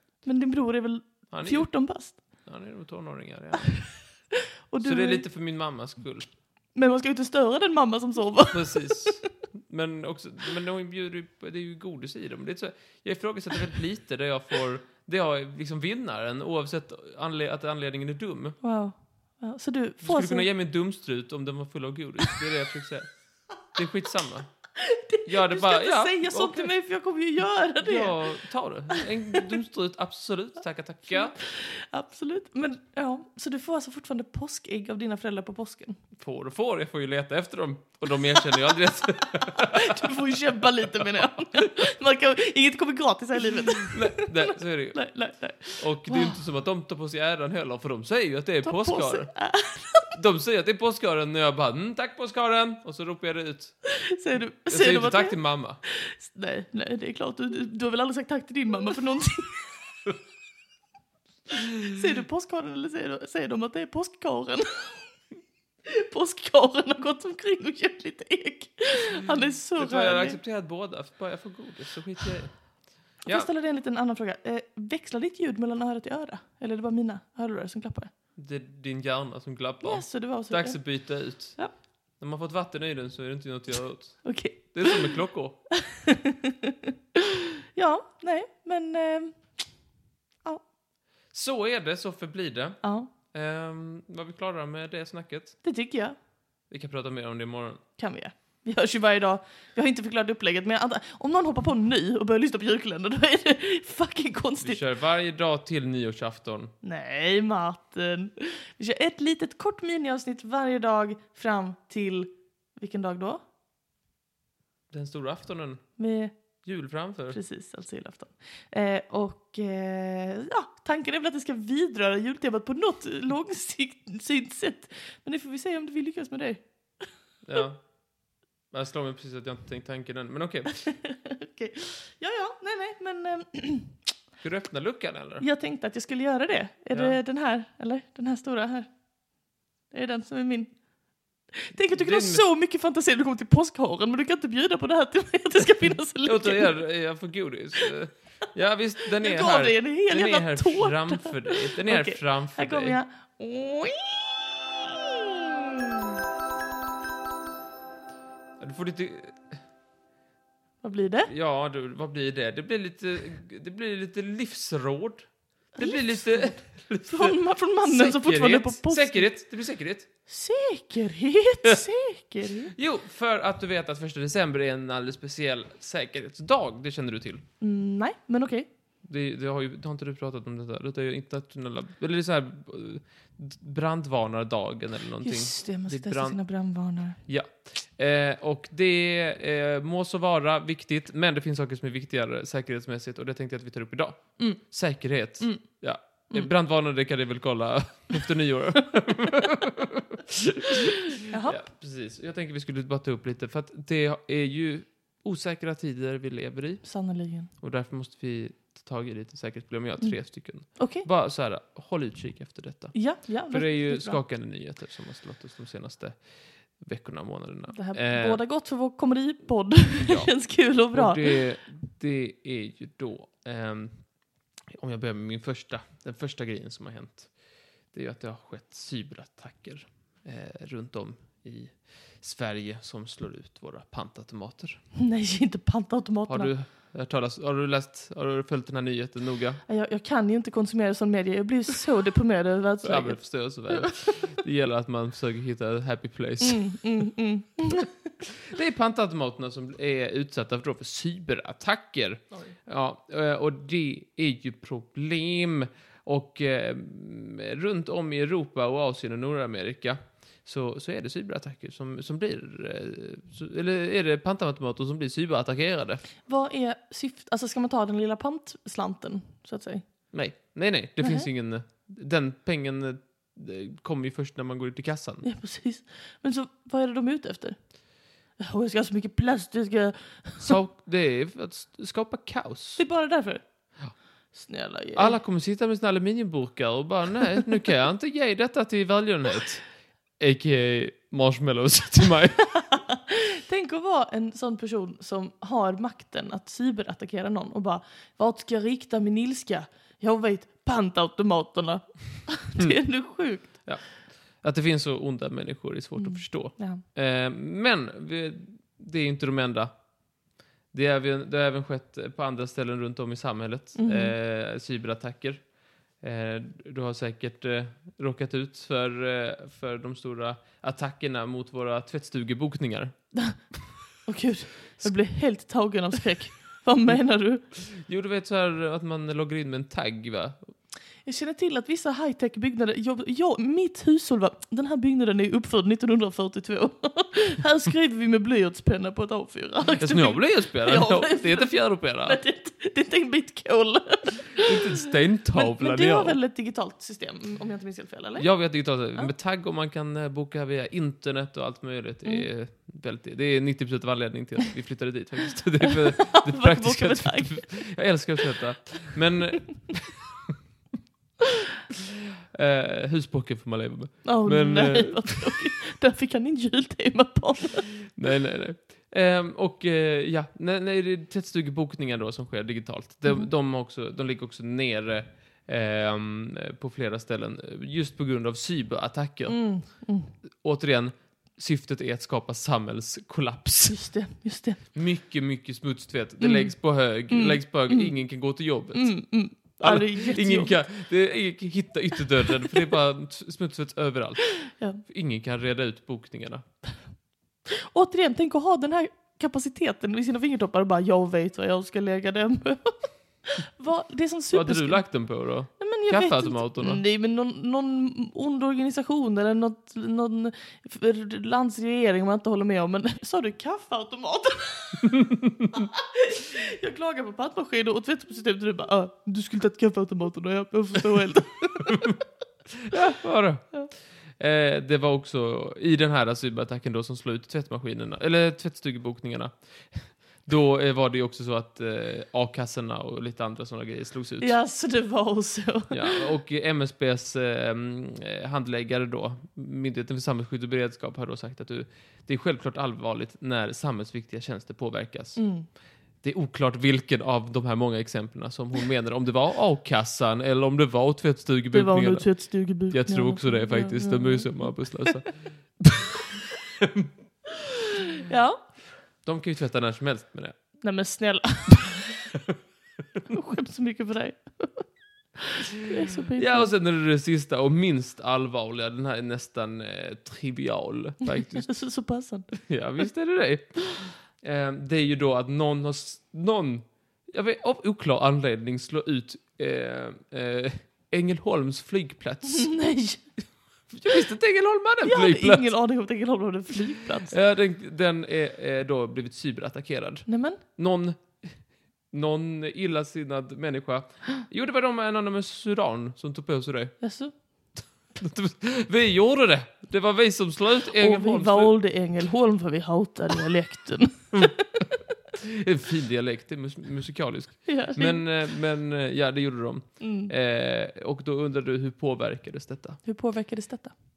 Men din bror är väl Han är, 14 bast? han är nog tonåringar, ja. Ah, Och Så det är lite för min mammas skull. Men man ska ju inte störa den mamma som sover. Precis. Men, också, men de bjuder ju på, det är ju godis i dem. Det är så, jag ifrågasätter väldigt lite där jag får, det jag liksom vinnaren oavsett anle, att anledningen är dum. Wow. Ja, så du Du får skulle så... kunna ge mig en dumstrut om den var full av godis. Det är det jag försöker säga. Det är skitsamma. Jag hade Du ska bara, inte ja, säga sånt till okej. mig för jag kommer ju göra det. Jag tar det. En dumstrut, absolut. Tackar, tackar. Absolut. Men, ja. Så du får alltså fortfarande påskägg av dina föräldrar på påsken? Får och får, jag får ju leta efter dem. Och de erkänner ju aldrig att Du får ju kämpa lite menar jag. Man kan, inget kommer gratis här i livet. Nej, nej, så är det ju. Nej, nej, nej. Och det är ju inte som att de tar på sig äran heller, för de säger ju att det är Ta äh, på sig- påskharen. De säger att det är påskharen och jag bara mm, tack påskharen och så ropar jag det ut. Säger du, Jag säger säger de inte att tack det? till mamma. Nej, nej, det är klart. Du, du- du har väl aldrig sagt tack till din mamma för någonting? säger du påskharen eller säger, du, säger de att det är påskkaren? Påskkaren har gått omkring och gömt lite ägg. Han är så Jag tror jag har rörlig. accepterat båda, för bara jag får godis så skiter jag i det. Får jag Ja, ställa dig en liten annan fråga? Eh, växlar ditt ljud mellan öra till öra? Eller är det bara mina hörlurar som klappar? det är din hjärna som Ja, glappar. så det var så. Dags det. att byta ut. Ja. När man fått vatten i den så är det inte något att göra åt. Okej. Det är som med klockor. ja, nej, men... ehm, ja, Så är det, så förblir det. ja, Um, var vi klara med det snacket? det tycker jag. Vi kan prata mer om det imorgon. Kan vi göra. Vi hörs ju varje dag. Jag har inte förklarat upplägget, men jag antar, om någon hoppar på nu och börjar lyssna på julkalendern, då är det fucking Vi konstigt. kör varje dag till nyårsafton. Nej, Martin. Vi kör ett litet kort miniavsnitt varje dag fram till... Vilken dag då? Den stora aftonen. Med Jul framför. Precis, alltså julafton. Eh, och eh, ja, tanken är väl att det ska vidröra jultemat på något långsiktigt sätt. Men det får vi se om vi lyckas med det. Ja. Jag slår mig precis att jag inte tänkt tanken än. Men okej. Okej. Ja, ja, nej, nej, men eh, Ska du öppna luckan eller? jag tänkte att jag skulle göra det. Är Ja. det den här, eller? Den här stora här? Det är den som är min. Tänk att du kan ha Din- så mycket fantasi när du kommer till påskharen, men du kan inte bjuda på det här till mig att det ska finnas en lucka. Återigen är jag för godis. Eh, Ja visst, den är Jag gav här. dig en hel den är jävla här tårta. framför dig. Den är Okej, här framför Här kommer dig. jag. Du får lite... Vad blir det? Ja, du, vad blir det? Det blir lite, det blir lite livsråd. Det blir lite... lite Från, från mannen som fortfarande är på post. Säkerhet. Det blir säkerhet. Säkerhet, säkerhet. Jo, för att du vet att första december är en alldeles speciell säkerhetsdag. Det känner du till. Mm, nej, men okej. Det, det, har ju, det har inte du pratat om detta. Detta är ju internationella... Eller det är så här... eh, Brandvarnardagen eller någonting. Just det, man ska Ditt testa brand- sina brandvarnare. Ja. Eh, och det eh, må så vara viktigt, men det finns saker som är viktigare säkerhetsmässigt och det tänkte jag att vi tar upp idag. Mm. Säkerhet. Mm. Ja. Mm. Mm. Brandvarnare kan du väl kolla efter nyår. Jaha. ja, precis. Jag tänker vi skulle bara ta upp lite, för att det är ju osäkra tider vi lever i Sannerligen. och därför måste vi ta tag i lite säkerhetsproblem. Jag Mm. har tre stycken. Okej. Bara så här, håll utkik efter detta. Ja, ja. För det är ju väldigt bra. skakande nyheter som har slått oss de senaste veckorna och månaderna. Det här Eh, båda gott för vår komedipodd. ja. Känns kul och bra. Och det, det är ju då, ehm, om jag börjar med min första, den första grejen som har hänt, det är ju att det har skett cyberattacker eh, runt om i Sverige som slår ut våra pantautomater. Nej, inte Har pantautomaterna. du, hört talas, har du läst, har du följt den här nyheten noga? Jag, jag kan ju inte konsumera sån media. Jag blir så deprimerad över Ja, men världsläget. förstår jag så väl. Det gäller att man försöker hitta a happy place. Mm, mm, mm. Det är pantautomaterna som är utsatta för, då för cyberattacker. Ja, eh, och det är ju problem. Och eh, runt om i Europa och Asien och Nordamerika så, så är det cyberattacker som, som blir... Eh, så, eller är det pantautomater som blir cyberattackerade? Vad är syftet? Alltså ska man ta den lilla pantslanten, så att säga? Nej, nej, nej. Det Nähä. finns ingen... Den pengen eh, kommer ju först när man går ut i kassan. Ja, precis. Men så, vad är det de är ute efter? Åh, jag ska ha så mycket plast. Jag ska... Så det är för att s- skapa kaos. Det är bara därför? Ja. Snälla ge. Alla kommer sitta med sina aluminiumburkar och bara nej, nu kan jag inte ge detta till välgörenhet. A.k.a. marshmallows till mig. Tänk att vara en sån person som har makten att cyberattackera någon och bara vart ska jag rikta min ilska? Jag vet, pantautomaterna. det är ändå sjukt. Att det finns så onda människor är svårt Mm. att förstå. Ja. Eh, men vi, det är inte de enda. Det, är, även- det har även skett på andra ställen runt om i samhället. Mhm. Eh, cyberattacker. Eh, du har säkert eh, råkat ut för, eh, för de stora attackerna mot våra tvättstugebokningar. Åh gud, jag blev helt tagen av skräck. vad menar du? Jo, du vet så här att man loggar in med en tagg, va? Jag känner till att vissa high-tech byggnader, jag, jag, mitt hushåll var, den här byggnaden är uppförd 1942. här skriver vi med blyertspenna på ett A4. Eftersom jag blev spelare. Ja, Ja, men- det är inte fjäderpelare. Nej, det, är inte- det är inte en bit kol. Det är inte en Men, stentavla. men det du är har jag. väl ett digitalt system om jag inte minns helt fel? Eller? Jag vet digitalt. Ja. Med tagg och man kan eh, boka via internet och allt möjligt. Det Mm. är, väldigt, det är 90% av anledningen till att vi flyttade dit faktiskt. Det är, för, det är Varför praktiskt. boka med tagg? Jag älskar att tvätta. Men... eh, husbocken får man leva med. Åh Men, nej, eh, vad tråkigt. Där fick han in jultemabarn. Nej, nej, nej. Ehm, och eh, ja, nej, nej, det är tvättstugebokningar då som sker digitalt. De, Mm. de, har också, de ligger också nere ehm, på flera ställen just på grund av cyberattacker. Mm, mm. återigen, syftet är att skapa samhällskollaps. Just det, just det. Mycket, mycket smutstvätt. Det läggs på hög, läggs på hög. Ingen kan gå till jobbet. Mm, mm. Ja, Alla, det är jättejobbigt. ingen, kan, det är, ingen kan hitta ytterdörren för det är bara t- smutsvett överallt. Ja. Typ Ingen kan reda ut bokningarna. Återigen, tänk att ha den här kapaciteten i sina fingertoppar och bara jag vet vad jag ska lägga dem. vad, det är som Vad hade superskri- du lagt den på då? Nej, men jag vet Kaffeautomaterna? inte. Mm, Nej, men någon, någon ond organisation eller något, någon f- landsregering man inte håller med om. Men sa du kaffeautomater? jag klagar på pantmaskiner och tvättprostitut och du bara ah, du skulle tagit kaffeautomaterna. Jag, jag förstår helt. Ja, vad då? Eh, det var också i den här cyberattacken då som slog ut tvättmaskinerna, eller tvättstugebokningarna. Då eh, var det ju också så att eh, a-kassorna och lite andra sådana grejer slogs ut. ja, så det var så. Ja, och MSBs eh, mm, eh, handläggare då, Myndigheten för samhällsskydd och beredskap, har då sagt att du, det är självklart allvarligt när samhällsviktiga tjänster påverkas. Mm. Det är oklart vilken av de här många exemplen som hon menar, om det var a-kassan eller om det var Det var tvättstugebokningarna. nog tvättstugebuk. Jag tror också det faktiskt, Ja, de är ju så arbetslösa. ja. ja. De kan ju tvätta när som helst med det. Nej men snälla. jag skäms så mycket för dig. Det är så pinsamt. Ja, och sen är det det sista och minst allvarliga, den här är nästan eh, trivial faktiskt. så, så passande. ja, visst är det det. Eh, det är ju då att någon har, s- någon, jag vet, av oklar anledning slår ut eh, eh, Ängelholms flygplats. Nej, Jag visste att Ängelholm hade jag en hade flygplats. ingen aning om att Ängelholm hade en flygplats. Ja, den, den är eh, då blivit cyberattackerad. Nej men, någon, någon illasinnad människa. Jo, det var de med Anonymous Sudan som tog på sig det. jaså? Vi gjorde det! Det var vi som slöt Och vi Ängelholms... valde Ängelholm för vi hatar dialekten. En fin dialekt, det är mus musikalisk. ja, det- Men, eh, men eh, ja, det gjorde de. mm. Eh, och då undrar du, hur påverkades detta? Hur påverkades detta?